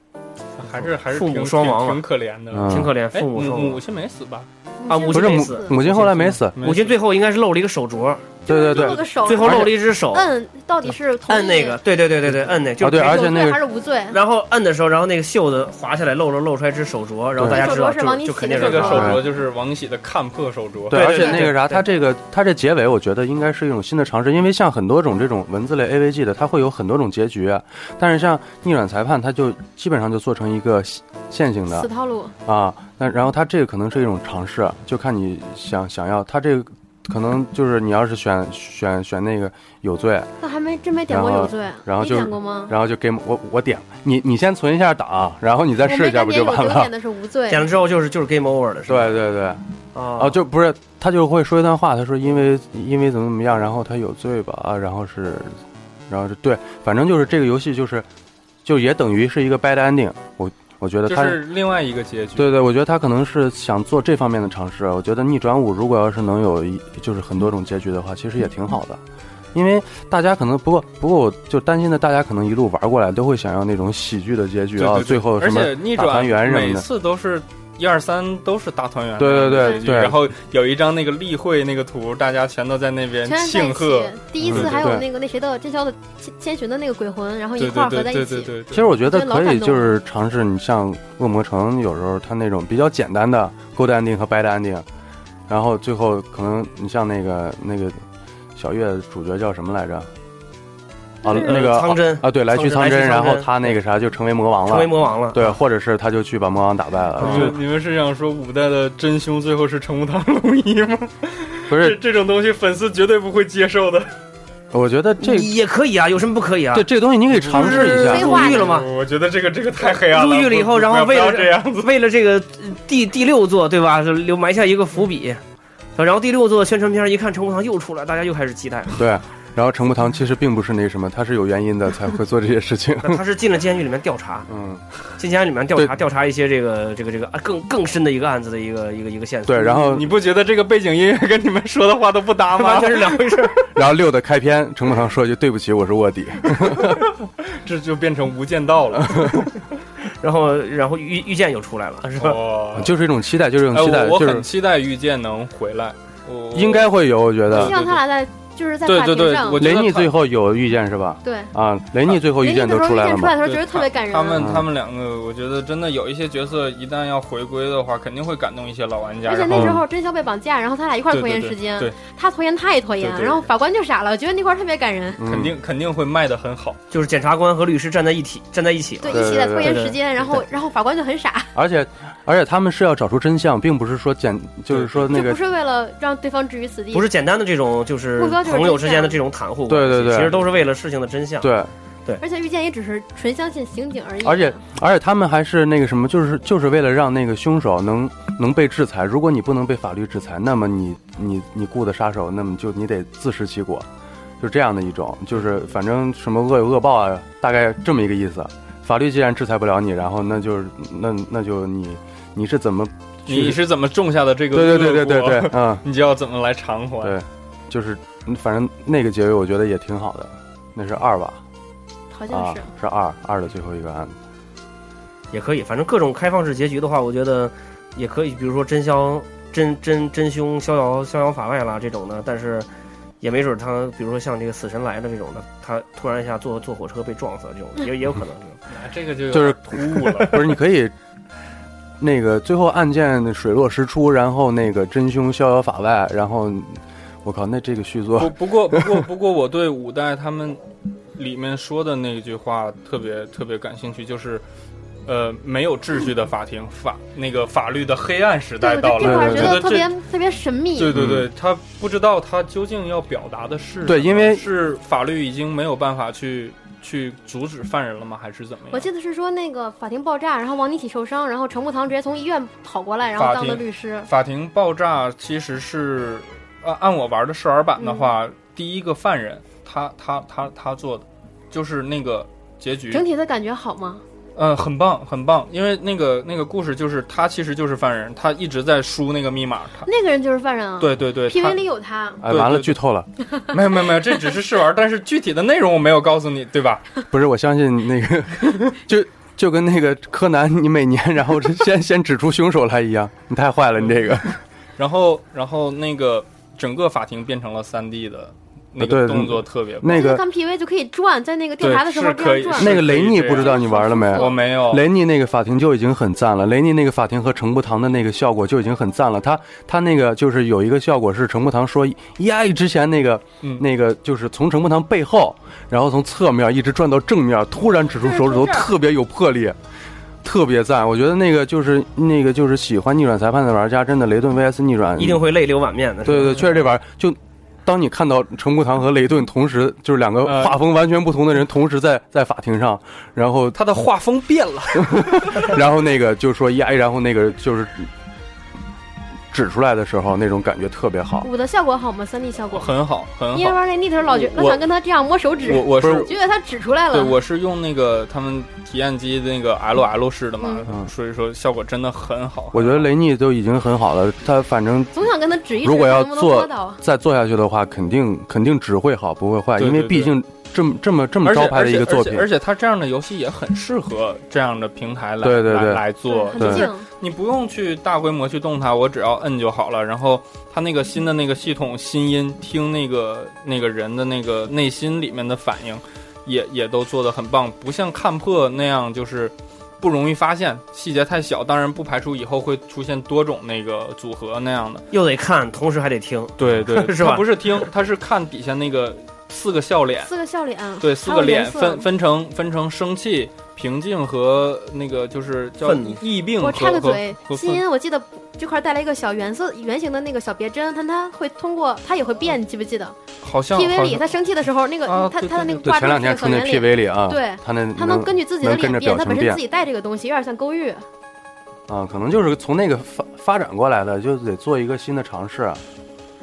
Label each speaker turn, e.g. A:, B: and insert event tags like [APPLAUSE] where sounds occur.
A: 还是还是
B: 父母
A: 挺
B: 双亡
A: 挺
B: 了
A: 挺可怜的。
C: 嗯
B: 挺可怜，
A: 哎，
B: 父
A: 母
B: 母说
A: 母亲没死吧？
B: 啊
D: 母
B: 母
D: 亲
C: 不是
B: 亲
C: 母
D: 没死
C: 母亲后来没死，
A: 没
B: 母亲最后应该是露了一个手镯，
C: 对对对
D: 露，个手，
B: 最后露了一只
A: 哦
B: 手，
D: 摁到底
A: 嗯
D: 是同意
B: 摁那个，对对对对对，摁那，就
C: 啊对
B: 是
C: 而且
D: 有
C: 那
D: 罪
C: 个
D: 还是无罪？
B: 然后摁的时候，然后那个袖子滑下来，露了露出来一只手镯，然后大家知道
D: 手镯是王
B: 就
D: 力
B: 就
D: 喜
B: 肯定
D: 的
B: 是
A: 这个
D: 手
A: 手
D: 镯
A: 镯就是王喜的看破手镯，
C: 对，
B: 对
C: 啊而且
B: 对
C: 那
B: 对
C: 个啥，它这个它这结尾，我觉得应该是一种新的尝试，因为像很多种这种文字类 AVG 的，它会有很多种结局，但是像逆转裁判，它就基本上就做成一个线线性
D: 死
C: 的
D: 套路，
C: 啊。那然后它这个可能是一种尝试，就看你想想要，它这个可能就是你要是选选选那个有罪，
D: 但还没真没点过
C: 然后
D: 有罪，
C: 然后
D: 你
C: 就是
D: 点过吗？
C: 然后就给我我点你你先存一下档，然后你再
D: 我
C: 试
D: 没
C: 一下
D: 敢
C: 不
D: 点有
C: 就完
D: 罪，我
C: 了
D: 点？的是无罪。
B: 点了之后就是就是 game over 了，是吧？
C: [LAUGHS] 对对对，
B: 啊
C: 啊，就不是他就会说一段话，他说因为因为怎么怎么样，然后他有罪吧，啊，然后是，然后是对，反正就是这个游戏就是，就也等于是一个 bad ending 我。我觉得
A: 就
C: 他，
A: 是另外一个结局。
C: 对对，我觉得他可能是想做这方面的尝试。啊我觉得逆转五如果要是能有一就是很多种结局的话，其实也挺好的，因为大家可能不过不过我就担心的，大家可能一路玩过来都会想要那种喜剧的结局
A: 对
C: 啊，
A: 对对
C: 最后
A: 而
C: 什么
A: 且逆
C: 大
A: 转
C: 团圆什么
A: 每
C: 的
A: 次都是一二三都是大团圆，
C: 对对
D: 对
A: 结局
C: 对
A: 然后有一张那个例会那个图，大家全都在那边
D: 全是在一
A: 庆
D: 起
A: 贺，，
D: 第一次
C: 嗯
D: 还有
C: 对
D: 那个那谁的真宵的千千寻的那个鬼魂，然后一
A: 对
D: 块
A: 对对
D: 儿合在
A: 对对
D: 一起。
A: 对
C: 其
A: 对。
C: 实我觉得
D: 对老
C: 可
D: 感
C: 以，
D: 动
C: 就是尝试你像《恶魔城》，有时候它那种比较简单的 good ending 和 bad ending，然后最后可能你像那个那个小月主角叫什么来着？啊，
D: 就是
C: 那个
B: 苍真
C: 啊，对，来去
B: 苍
C: 苍
B: 真来去
C: 然
B: 苍
C: 后
B: 真
C: 他那个啥就成为魔王
B: 成为
C: 了，
B: 魔王了，嗯
C: 对，或者是他就去把魔王打败了，
A: 你
C: 就
A: 们你们是想说五代的真凶最后是成武堂龙一吗？
C: 不
A: 这
C: 是？
A: 这种东西粉丝绝对不会接受的。
C: 我觉得这
B: 也可以啊，有什么不可以啊
C: 对？这个东西你可以尝试一
D: 非
C: 下，
B: 入狱了吗？
A: 我觉得这个这个太黑暗了。
B: 入狱了以后
A: 不不
B: 然后
A: 不要
B: 为了
A: 不要这样子，
B: 为了这个呃第第六座，对吧？留埋下一个伏笔。然后第六座宣传片一看，陈国堂又出来，大家又开始期待。
C: 对。然后程木堂其实并不是那什么，他是有原因的才会做这些
B: [LAUGHS]
C: 事情。
B: 那他是进了监狱里面调查，
C: 嗯，
B: 进监狱里面调查，调查一些这个这个这个啊更更深的一个案子的一个一个一个线索。
C: 对。然后
A: 你不觉得这个背景音乐跟你们说的话都不搭吗
B: 完？全是两回事儿。
C: 然后六的开篇，程木堂说一句：“对不起，我是卧 [LAUGHS] 底。”
A: 这就变成无间道
C: [LAUGHS]
A: 了。
B: 然后然后遇遇见又出来了，是吧？
A: 哦
C: 就是一种期待，就是一种
A: 哎，
C: 期待，
A: 我我
C: 就
A: 很
C: 是
A: 期待遇见能回来。我
C: 应该会有，我觉
D: 就
C: 得。
D: 像他俩在就是在
A: 对
D: 法
A: 对
D: 庭
A: 对
D: 上，，
A: 我觉得
C: 雷尼
A: 他
C: 最后有遇见是吧？
D: 对，
C: 啊，雷尼最后遇
D: 人家那
C: 见
D: 时
C: 都
D: 候
C: 出
D: 遇
C: 来了
D: 见出
C: 嘛
D: 来？的时
A: 对
D: 候，觉得特别感人。啊
A: 他们
C: 嗯
A: 他们两个，我觉得真的有一些角色，一旦要回归的话，肯定会感动一些老玩家。
D: 而且
A: 然
D: 那
A: 后
C: 嗯
D: 时候真相被绑架，然后他俩一块儿
A: 对
D: 拖延
A: 对对
D: 时间，
A: 对，
D: 他拖延他也拖延，
A: 对对对
D: 然后法官就傻了，觉得那块儿特别感人，
C: 嗯
A: 肯定肯定会卖的很好。
B: 就是检察官和律师站在一起，站在一起了。
D: 对，
C: 对
D: 一起在
C: 对
D: 拖延
A: 对
D: 时间，然后然后法官就很傻，
C: 而且而且他们是要找出真相，并不是说简，就是说那
D: 就
C: 个
D: 不是为了让对方置于死地，
B: 不是简单的这种，就是
D: 目标就是
B: 朋友
D: 真
B: 之间的
D: 相
B: 这种袒护关
C: 对
B: 系，
C: 对对
B: 其实都是为了事情的真相。
C: 对，
D: 而且遇见也只是纯相信刑警而已。
C: 而且而且他们还是那个什么，就是就是为了让那个凶手能能被制裁。如果你不能被法律制裁，那么你你你雇的杀手，那么就你得自食其果，就这样的一种，就是反正什么恶有恶报啊，大概这么一个意思。法律既然制裁不了你，然后那就是那那就你你是怎么去
A: 你是怎么种下的这个
C: 对对对对
A: 恶果
C: 对对，嗯，
A: [LAUGHS] 你就要怎么来偿还
C: 对。就是反正那个结尾我觉得也挺好的，那是二吧？
D: 好像
C: 啊
D: 是，，
C: 是二二的最后一个案子。
B: 也可以，反正各种开放式结局的话，我觉得也可以，比如说真相真真真凶逍遥逍遥法外啦这种的，但是也没准他，比如说像这个死神来了这种的，他突然一下坐坐火车被撞死了这种，也也有可能。
C: 嗯
A: 啊这个就
C: 就是
A: 突兀
C: [LAUGHS]
A: 了。
C: 不是，你可以那个最后案件水落石出，然后那个真凶逍遥法外，然后我靠，那这个续
A: 不
C: 作
A: 不过不过不过，我对五代他们里面说的那句话特别特别感兴趣，就是。呃，没有秩序的法庭，法那个法律的黑暗时
D: 对，
A: 代到
D: 我就这
A: 了。
D: 块儿觉
C: 对对
D: 得
A: 我
D: 特
A: 觉得
D: 别特别神秘。
A: 这，对对对，他不知道他究竟要表达的是
C: 嗯对
A: 什么
C: 因为
A: 是法律已经没有办法去去阻止犯人了吗？还是怎么样？
D: 我记得是说那个法庭爆炸，然后王尼体受伤，然后程步堂直接从医院跑过来，然后
A: 法
D: 当的
A: 庭
D: 律师。
A: 法庭爆炸其实是，按按我玩的试玩版的话，
D: 嗯
A: 第一个犯人他他他他做的，就是那个结局，
D: 整体的感觉好吗？
A: 呃，很棒很棒，因为那个那个故事就是他其实就是犯人，他一直在输那个密码，他
D: 那个人就是犯人啊。
A: 对对对，他
D: ，PV 里有他。
C: 哎，
A: 对
C: 完了，
A: 对
C: 剧透了。
A: 没有没有没有，这只是试玩，但是具体的内容我没有告诉你，对吧？
C: 不是，我相信那个 [LAUGHS] 就就跟那个柯南，你每年然后先先指出凶手来一样，你太坏了，你这个。
A: 嗯然后然后那个整个法庭变成了三 D 的，那
C: 啊对
A: 个动作特别棒，
C: 那
D: 就
C: 个
D: 看 PV 就可以转，在那个调查的时
A: 对
D: 候这
A: 是
D: 样
A: 可以
D: 转。
C: 那个雷尼不知道你玩了没？
D: 那
A: 我没有
C: 雷尼那个法庭就已经很赞了，雷尼那个法庭和程步堂的那个效果就已经很赞了。他他那个就是有一个效果是程步堂说呀，之前那个、
A: 嗯
C: 那个就是从程步堂背后，然后从侧面一直转到正面，突然指出手指
D: 就是从
C: 头，
D: 这儿
C: 特别有魄力，特别赞。我觉得那个就是那个就是喜欢逆转裁判的玩家，真的雷顿 VS 逆转
B: 一定会泪流满面的。
C: 对对对，确实这玩意儿就。当你看到程步堂和雷顿同时，就是两个
A: 呃
C: 画风完全不同的人同时在在法庭上，
B: [LAUGHS]
C: 然后
A: 他的画风变了，
C: 然后那个就说呀，然后那个就是指出来的时候，那种感觉特别好。
D: 五的效果好吗？三 D 效果。
A: 很好很好。
D: 因为玩那 n i 老觉
A: 我
D: 老想跟他这样摸手指，
A: 我我
C: 不是
A: 是
D: 觉得他指出来
A: 对
D: 了。
A: 我是用那个他们体验机的那个 L L 式的嘛，
C: 嗯
A: 所以说效果真的很好。
C: 我觉得雷尼都已经很好了，他反正
D: 总想跟他指一指，
C: 如果要
D: 看能不能
C: 做
D: 摸到。
C: 再做下去的话，肯定肯定只会好不会坏，
A: 对
C: 因为
A: 对
C: 毕
A: 对
C: 竟这么这么这么
A: 而且
C: 招牌的一个作品
A: 而且而且，而且它这样的游戏也很适合这样的平台来
C: 对对对
A: 来来做，
D: 很
C: 对
A: 就是
D: 静，
A: 你不用去大规模去动它，我只要摁就好了。然后它那个新的那个系统新音听那个那个人的那个内心里面的反应，也也都做得很棒，不像看破那样就是。不容易发现细节太小，当然不排除以后会出现多种那个组合那样的。
B: 又得看，同时还得听。
A: 对 [LAUGHS] 对
B: 是吧
A: 他不是听，他是看底下那个四个笑脸，
D: 四个笑脸，
A: 对，四个脸
D: 还有颜色
A: 分分成分成生气、平静和那个就是叫
B: 愤怒
A: 疫病和
D: 我插个
A: 和
D: 嘴，
A: 和
D: 新
A: 愤。
D: 音我记得这块带来一个小圆色圆形的那个小别针，但它会通过，它也会
C: 嗯
D: 变，你记不记得
A: 好像
D: ？PV
A: 好
D: 里
A: 像
D: 他生气的时候，那个
A: 啊
D: 他
A: 对
D: 他的那
A: 对
D: 个
C: 对
D: 挂
C: 前两
D: 钟
C: 天
D: 是
C: 出
D: 小
C: 那
D: 圆脸，
C: PV 里啊，
D: 对，
C: 他那
D: 他能根据自己的
C: 能跟
D: 脸
C: 着
D: 变，
C: 表
D: 他
C: 情
D: 本身
C: 变
D: 自己带这个东西，有点像勾玉。
C: 啊，可能就是从那个发发展过来的，就得做一个新的尝试啊。